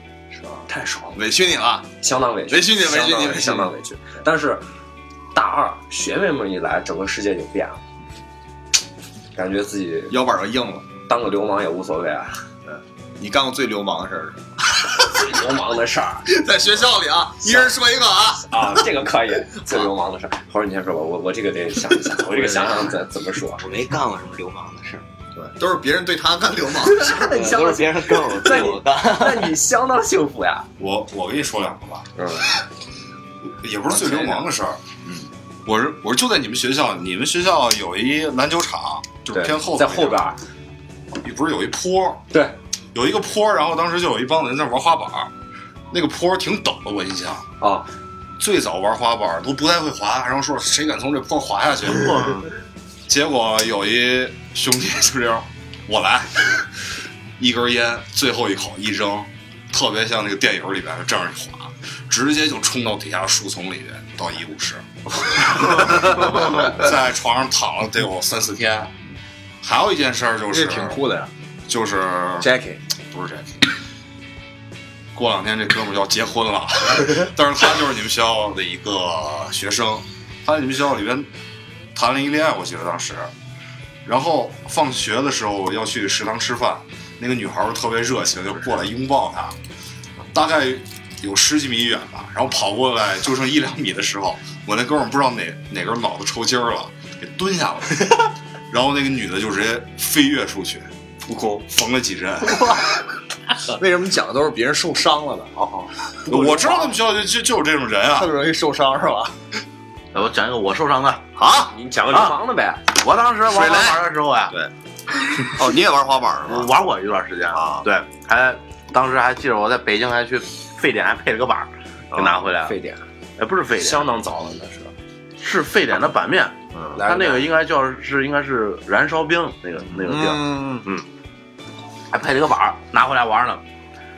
是吧？太少了，委屈你了，相当委屈，委屈你委屈你相当委屈你相当委屈。但是大二学妹们一来，整个世界就变了，感觉自己腰板儿都硬了。当个流氓也无所谓啊，你干过最流氓的事儿是什最流氓的事儿。么， 在学校里啊，一人说一个啊。啊，这个 可以，最流氓的事儿。或者你先说吧，我我这个得想一 想，我这个想想怎怎么说。我没干过什么流氓的事儿，对，都是别人对他干流氓。 那你相都当是，别人跟我对我干。 那你相当幸福呀。我我跟你说两个吧，嗯，也不是最流氓的事儿。嗯，我是我是就在你们学校，你们学校有一篮球场，就是对，偏后在头一后点边儿，不是有一坡，对，有一个坡，然后当时就有一帮人在玩滑板儿，那个坡挺陡的，我印象。啊，最早玩滑板儿都不太会滑，然后说谁敢从这坡滑下去？结果有一兄弟就这样，我来，一根烟最后一口一扔，特别像那个电影里边这样一滑，直接就冲到底下树丛里边到医务室，在床上躺了得有三四天。还有一件事儿就是，的呀就是，Jackie。不是这个。过两天这哥们儿要结婚了，但是他就是你们学校的一个学生，他在你们学校里边谈了一恋爱，我记得当时。然后放学的时候要去食堂吃饭，那个女孩儿特别热情，就过来拥抱他，大概有十几米远吧。然后跑过来就剩一两米的时候，我那哥们儿不知道哪哪根脑子抽筋儿了，给蹲下了。然后那个女的就直接飞跃出去，扑空缝了几针。为什么讲的都是别人受伤了的？我知道他们学校就就就有这种人啊特，别容易受伤是吧？来我讲一个我受伤的。啊，你讲个流氓的呗。我当时玩滑水雷板的时候呀，哦，你也玩滑板是我吧？玩过一段时间啊对，还当时还记得我在北京还去沸点还配了个板儿，给拿回来了。沸啊点，哎，不是沸点，相当早了那是。是沸点的版面，嗯它那个应该叫是应该是燃烧兵那个那个地儿， 嗯，还配了个板儿，拿回来玩呢。